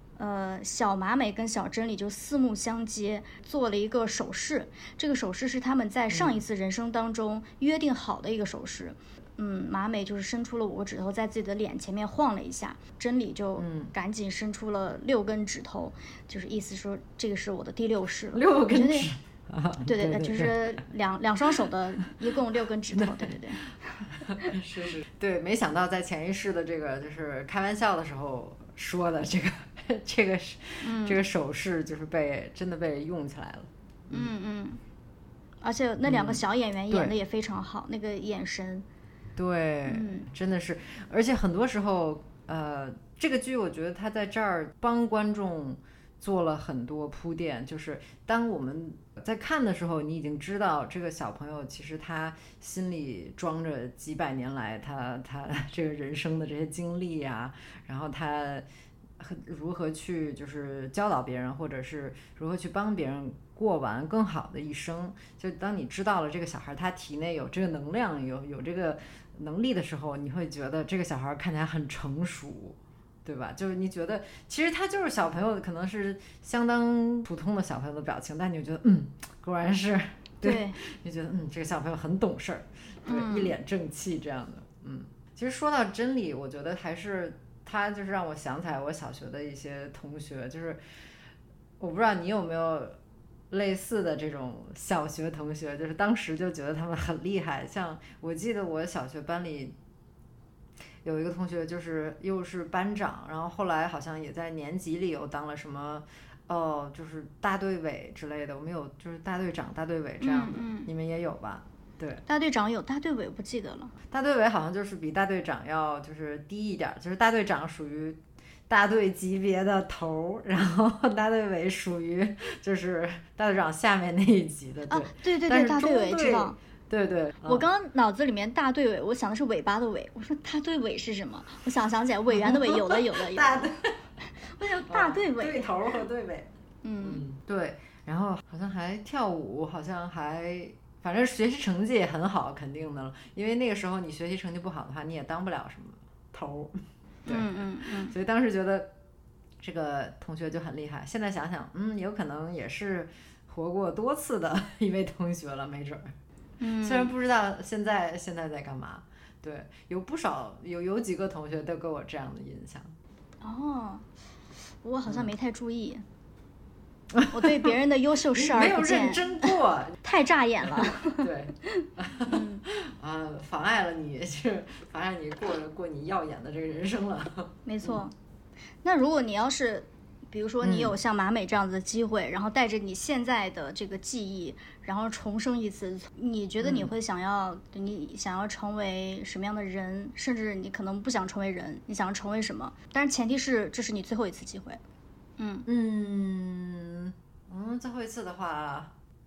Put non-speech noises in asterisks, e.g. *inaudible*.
呃小马美跟小真理就四目相接，做了一个手势。这个手势是他们在上一次人生当中约定好的一个手势。嗯，马美就是伸出了五个指头，在自己的脸前面晃了一下，真理就赶紧伸出了六根指头，就是意思说这个是我的第六式了。六根指，对对 *laughs* 对，就是两两双手的，一共六根指头，*laughs* 对。对对。是是，对，没想到在前一世的这个就是开玩笑的时候说的这个 *laughs* 这个是这个手势，就是被真的被用起来了。嗯。嗯，而且那两个小演员演的也非常好，那个眼神。对，真的是，而且很多时候，呃，这个剧我觉得他在这儿帮观众做了很多铺垫，就是当我们在看的时候，你已经知道这个小朋友其实他心里装着几百年来他他 *laughs* 这个人生的这些经历呀，然后他如何去就是教导别人，或者是如何去帮别人。过完更好的一生，就当你知道了这个小孩他体内有这个能量，有有这个能力的时候，你会觉得这个小孩看起来很成熟，对吧？就是你觉得其实他就是小朋友，可能是相当普通的小朋友的表情，但你就觉得嗯，果然是对，你觉得嗯，这个小朋友很懂事儿，对，一脸正气这样的，嗯。其实说到真理，我觉得还是他就是让我想起来我小学的一些同学，就是我不知道你有没有。类似的这种小学同学，就是当时就觉得他们很厉害。像我记得我小学班里有一个同学，就是又是班长，然后后来好像也在年级里又当了什么，哦，就是大队委之类的。我们有就是大队长、大队委这样的，你们也有吧？对，大队长有，大队委不记得了。大队委好像就是比大队长要就是低一点，就是大队长属于。大队级别的头，然后大队委属于就是大队长下面那一级的，对对对，大队委知道，对对。我刚刚脑子里面大队委，我想的是尾巴的尾，我说大队委是什么？我想想起来，委员的委，有的有的有。大队，为什么大队委？队头和队委。嗯，对。然后好像还跳舞，好像还，反正学习成绩也很好，肯定的了。因为那个时候你学习成绩不好的话，你也当不了什么头。嗯嗯嗯，所以当时觉得这个同学就很厉害。现在想想，嗯，有可能也是活过多次的 *laughs* 一位同学了，没准儿。嗯，虽然不知道现在现在在干嘛。对，有不少有有几个同学都给我这样的印象。哦，我好像没太注意。我对别人的优秀视而不见，没有认真过，*laughs* 太扎眼了。*laughs* 对，*laughs* 啊，妨碍了你，就是妨碍你过过你耀眼的这个人生了。没错。那如果你要是，比如说你有像马美这样子的机会，然后带着你现在的这个记忆，然后重生一次，你觉得你会想要，你想要成为什么样的人？甚至你可能不想成为人，你想要成为什么？但是前提是这是你最后一次机会。嗯嗯嗯，最后一次的话，